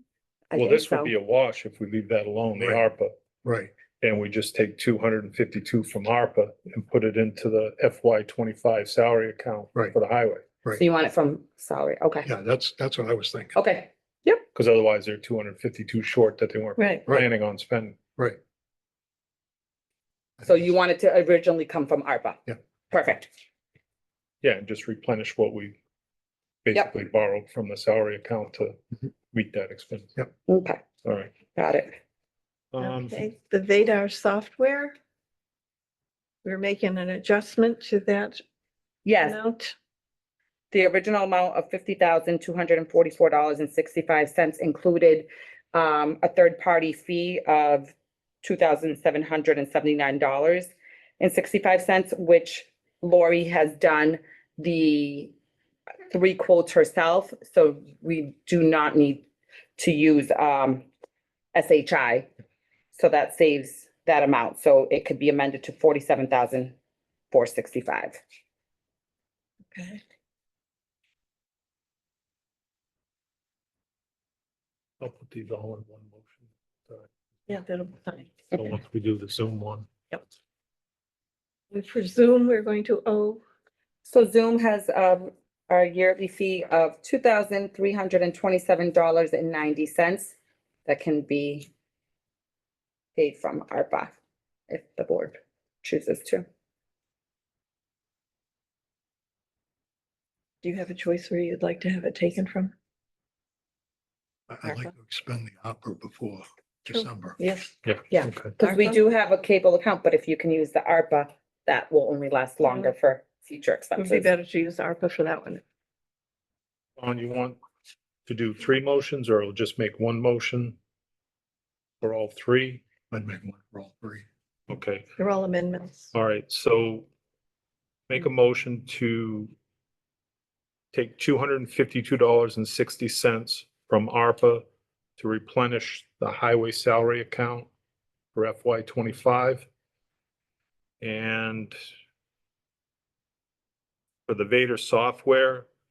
I Well, think this would so. be a wash if we leave that alone, the Right. ARPA, Right. and we just take two hundred and fifty-two from ARPA and put it into the FY twenty-five salary account for Right. the highway. So you want it from salary, okay, Yeah, that's, that's what I was thinking. okay, Because otherwise they're two hundred and fifty-two short that they weren't right. Right. planning on spending. Right. so you want it to originally come from ARPA? Yeah. Perfect, Yeah, and just replenish what we basically borrowed from the salary account to Mhm. meet that expense. okay, All right. got it, Um, Okay, the Vadar software. We're making an adjustment to that yes, amount. the original amount of fifty thousand, two hundred and forty-four dollars and sixty-five cents included um, a third-party fee of two thousand, seven hundred and seventy-nine dollars and sixty-five cents, which Lori has done the three quotes herself, so we do not need to use, um, SHI. So that saves that amount, so it could be amended to forty-seven thousand, four sixty-five. Okay. I'll put these all in one motion. Yeah, that'll be fine. So once we do the Zoom one. We presume we're going to oh, owe, So Zoom has um our yearly fee of two thousand three hundred and twenty-seven dollars and ninety cents that can be paid from ARPA if the board chooses to. do you have a choice where you'd like to have it taken from? I- I'd like to expend the opera before Sure. December. Yes. Yeah. Okay. Because we ARPA? do have a cable account, but if you can use the ARPA, that will only last longer for future It would be expenses. better to use ARPA for that one. Dawn, you want to do three motions or just make one motion? For all three? I'd make one for all three. Okay, They're all amendments. all right, so make a motion to take two hundred and fifty-two dollars and sixty cents from ARPA to replenish the highway salary account for FY twenty-five. And for the Vader software,